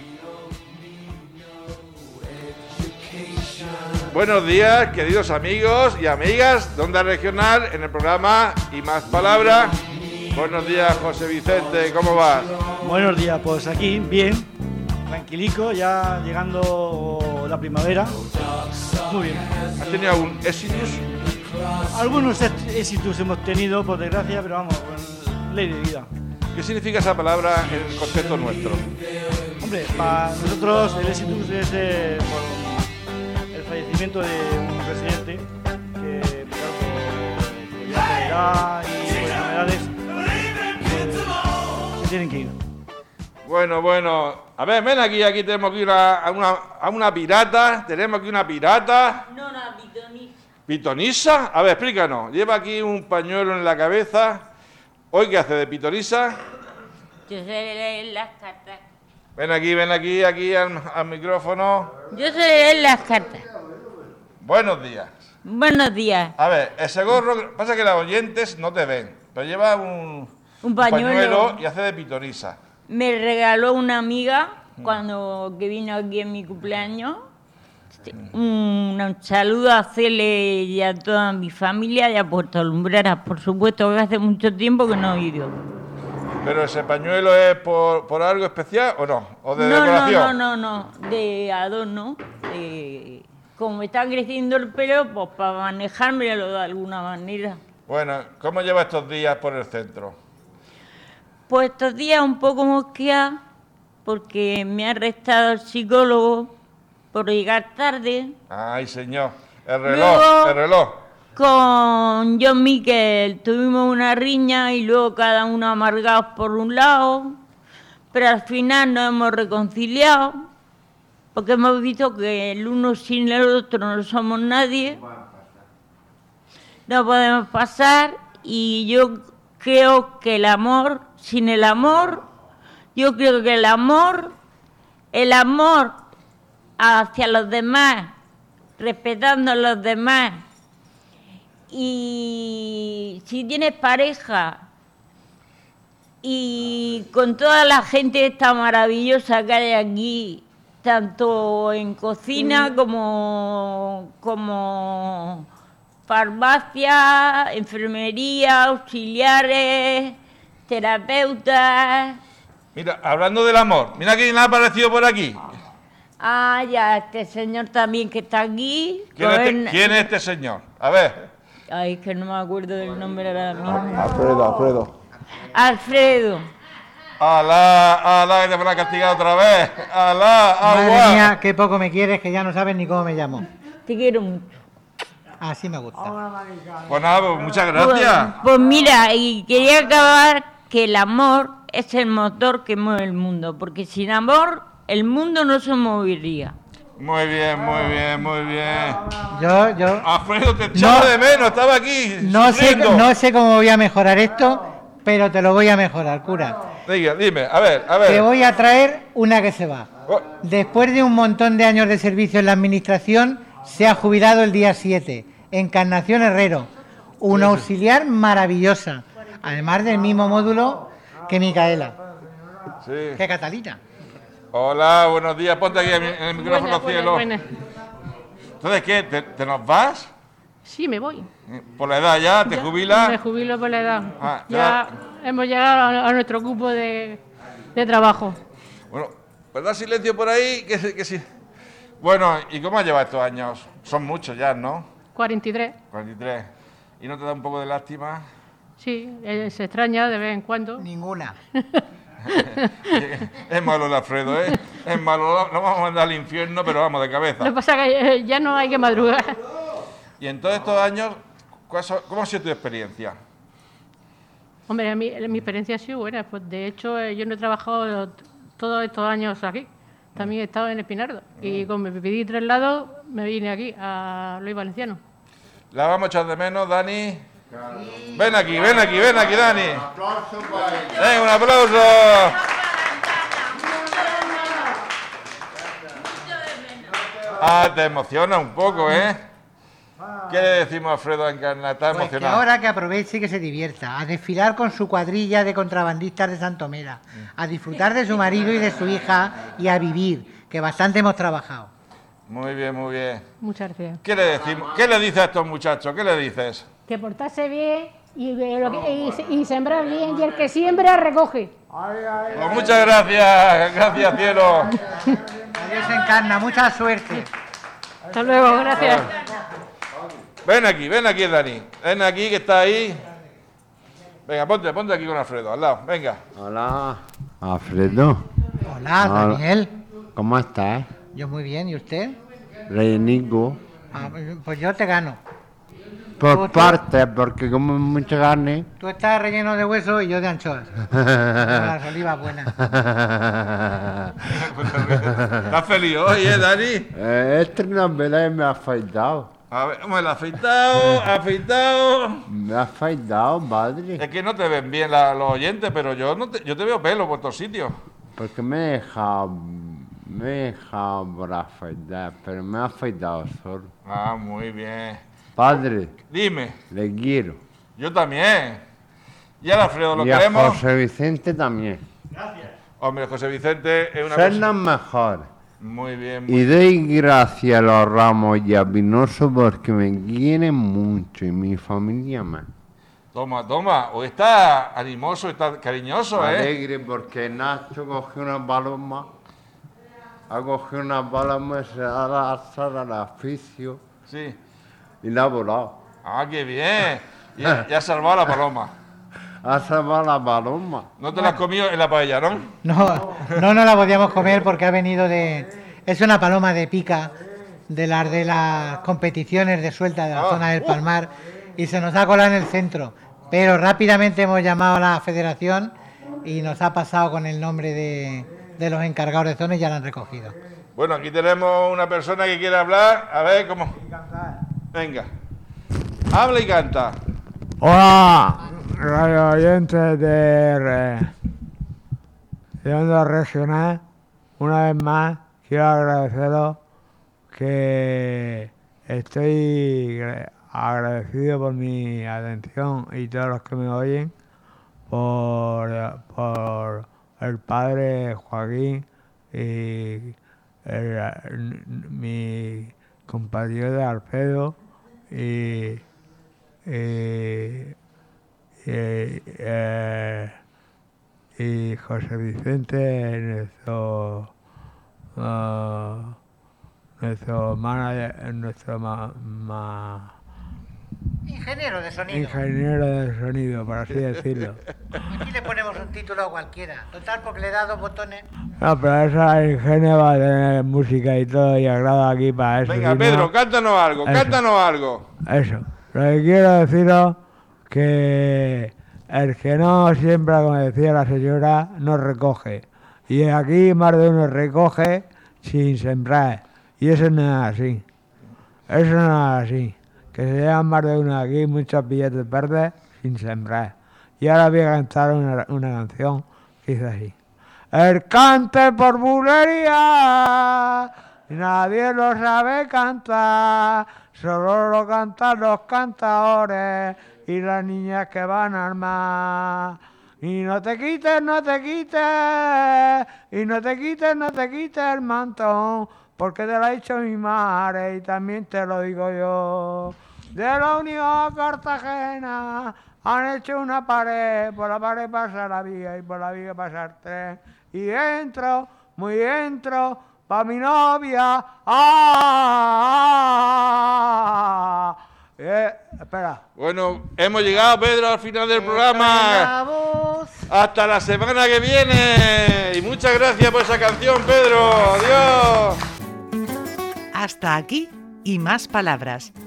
Buenos días, queridos amigos y amigas de Onda Regional en el programa Y Más Palabras. Buenos días, José Vicente, ¿cómo vas? Buenos días, pues aquí bien, tranquilico, ya llegando la primavera. Muy bien. ¿Has tenido algún éxitus? Algunos éxitos hemos tenido, por desgracia, pero vamos, con ley de vida. ¿Qué significa esa palabra en el contexto nuestro? Hombre, para nosotros el éxitus es eh, por el fallecimiento de un presidente que, pues, claro, por- por la enfermedad y pues, por enfermedades, eh, se tienen que ir. Bueno, bueno. A ver, ven aquí, aquí tenemos aquí una, a, una, a una pirata, tenemos aquí una pirata. No, no, Bitoni. ¿Pitonisa? A ver, explícanos. Lleva aquí un pañuelo en la cabeza. ¿Hoy qué hace de pitonisa? Yo sé leer las cartas. Ven aquí, ven aquí, aquí al, al micrófono. Yo sé leer las cartas. Buenos días. Buenos días. A ver, ese gorro, pasa que los oyentes no te ven, pero lleva un, Un pañuelo. y hace de pitonisa. Me regaló una amiga cuando que vino aquí en mi cumpleaños. Este, Un saludo a hacerle y a toda mi familia y a Puerto Lumbreras, por supuesto, que hace mucho tiempo que no he ido. Pero ese pañuelo es por, por algo especial o no, o de no, no, no, decoración. no, no, de adorno. de- como me está creciendo el pelo, pues para manejármelo de alguna manera. Bueno, ¿cómo lleva estos días por el centro? Pues estos días un poco mosqueada porque me ha arrestado el psicólogo por llegar tarde Ay, señor, el reloj, Luego- el reloj. con John Miquel. Tuvimos una riña y luego cada uno amargados por un lado, pero al final nos hemos reconciliado porque hemos visto que el uno sin el otro no somos nadie. No podemos pasar y yo creo que el amor, sin el amor, yo creo que el amor, el amor hacia los demás, respetando a los demás, y si tienes pareja y con toda la gente esta maravillosa que hay aquí, tanto en Mm. cocina como, como farmacia, enfermería, auxiliares, terapeutas. Mira, hablando del amor, mira quién ha aparecido por aquí. Ah, ya, este señor también que está aquí. ¿Quién es, Rubén- este, quién es este señor? A ver. Ay, es que no me acuerdo del nombre ahora mismo. Alfredo, Alfredo. Alfredo. Alá, alá, que te van a castigar otra vez. Alá, Madre agua. mía, qué poco me quieres que ya no sabes ni cómo me llamo. Te quiero mucho. Así me gusta. Pues nada, pues muchas Pues, gracias. pues mira, y quería acabar que el amor es el motor que mueve el mundo, porque sin amor el mundo no se movería. Muy bien, muy bien, muy bien. Yo, yo Alfredo, te echaba No. de menos, estaba aquí. no sé, sufriendo. no sé cómo voy a mejorar esto, pero te lo voy a mejorar, cura. Diga, dime, a ver, a Te ver. voy a traer una que se va. Oh, Después de un montón de años de servicio en la administración, se ha jubilado el día 7, Encarnación Herrero, una auxiliar maravillosa, además del mismo módulo que Micaela, sí. que Catalina. Hola, buenos días, ponte aquí en el- en el micrófono, Buenas, buenas, cielo. buenas. Entonces, ¿qué? ¿Te, te nos vas? Sí, me voy. Por la edad ya, te Ya, Me jubilas. jubilo por la edad. Ah, ya. hemos llegado a, a nuestro cupo de, de trabajo. Bueno, ¿verdad silencio por ahí? Que, se- que sí. Bueno, ¿y cómo has llevado estos años? Son muchos ya, ¿no? 43. 43. ¿Y no te da un poco de lástima? Sí, eh, se extraña de vez en cuando. Ninguna. es malo el Alfredo, ¿eh? Es malo, lo vamos a mandar al infierno, pero vamos de cabeza. Lo que pasa es que eh, ya no hay que madrugar. Y en todos estos años, ¿cuál so- ¿cómo ha sido tu experiencia? Hombre, a mí- mi experiencia ha sido buena. Pues de hecho, eh, yo no he trabajado t- todos estos años aquí. También he estado en Espinardo. Mm. Y como me pedí traslado, me vine aquí, a Luis Valenciano. La vamos a echar de menos, Dani. Ven aquí, ven aquí, ven aquí, Dani. Eh, Venga, un aplauso. Ah, te emociona un poco, ¿eh? ¿Qué le decimos a Alfredo Encarnatá Pues que emocionado? ahora que aproveche y que se divierta, a desfilar con su cuadrilla de contrabandistas de Santomera, a disfrutar de su marido y de su hija y a vivir, que bastante hemos trabajado. Muy bien, muy bien. Muchas gracias. ¿Qué le decimos? ¿Qué le dices a estos muchachos? ¿Qué le dices? que portarse bien y, eh, lo que- y se- y sembrar bien. Y el que siembra, recoge. Pues muchas gracias, gracias cielo. Adiós encarna, mucha suerte. Hasta luego, gracias. Ven aquí, ven aquí, Dani. Ven aquí que está ahí. Venga, ponte, ponte aquí con Alfredo, al lado. Venga. Hola, Alfredo. Hola, Hola. Daniel. ¿Cómo estás? Yo muy bien, ¿y usted? Reinigo. Ah, pues yo te gano. ¿Cómo Por estás? partes, porque como mucha carne. Tú estás relleno de hueso y yo de anchoas. la saliva buena. ¿Estás feliz hoy, eh, Dani? Eh, Esta es una vela y me ha afeitado. A ver, bueno, afeitado, afeitado. Me ha afeitado, Es padre. que no te ven bien la- los oyentes, pero yo no te, yo te veo pelo por todos sitios. Porque me he dejado. Me he dejado por afeitar, pero me ha afeitado solo. Ah, muy bien. Padre, Dime, le quiero. yo también. ¿Y al Alfredo lo y a queremos? José Vicente también. Hombre, José Vicente es una Ser persona- los mejores. Muy bien, muy Y doy gracias a los Ramos y a Pinoso porque me quieren mucho y mi familia más. Toma, toma. Hoy está animoso, está cariñoso, ¿eh? Alegre porque Nacho cogió una paloma, ha cogido una paloma y se ha lanzado al oficio Sí. y la ha volado. Ah, qué bien. Y, y has salvado a la paloma. Ha salvado la paloma. No te la has comido en la paella, ¿no? No, no nos la podíamos comer porque ha venido de. Es una paloma de pica, de las de las competiciones de suelta de la Ah, zona del uh. Palmar, y se nos ha colado en el centro. Pero rápidamente hemos llamado a la federación y nos ha pasado con el nombre de, de los encargados de zonas y ya la han recogido. Bueno, aquí tenemos una persona que quiere hablar. A ver cómo. Venga. Habla y canta. Hola, radio oyentes de, Re- de Onda Regional. Una vez más, quiero agradeceros que estoy gra- agradecido por mi atención y todos los que me oyen por, por el padre Joaquín y el- n- n- mi compatriota Alfredo y eh, eh, eh, y José Vicente, nuestro, ah, nuestro manager, nuestro ma- ma- Ingeniero de sonido. ingeniero de sonido, por así decirlo. Aquí le ponemos un título a cualquiera. Total, porque le da dos botones. No, pero esa ingenio va a tener música y todo y agrada aquí para eso. Venga, si no- Pedro, cántanos algo, Eso. cántanos algo. Eso. Lo que quiero deciros que el que no siembra, como decía la señora, no recoge. Y aquí más de uno recoge sin sembrar. Y eso no es así. Eso no es así. Que se llevan más de uno aquí muchos billetes verdes sin sembrar. Y ahora voy a cantar una, una canción que dice así. El cante por bulería, nadie lo sabe cantar, solo lo cantan los cantadores y las niñas que van al mar. Y no te quites, no te quites, y no te quites, no te quites el mantón, porque te lo ha dicho mi madre y también te lo digo yo. De la Unión Cartagena han hecho una pared, por la pared pasa la vía y por la vía pasa el tren. Y entro, muy entro, pa' mi novia. ¡Ah! ah, ah, ah. Eh, espera. Bueno, hemos llegado, Pedro, al final del programa. Hasta la semana que viene. Y muchas gracias por esa canción, Pedro. Adiós. Hasta aquí y más palabras.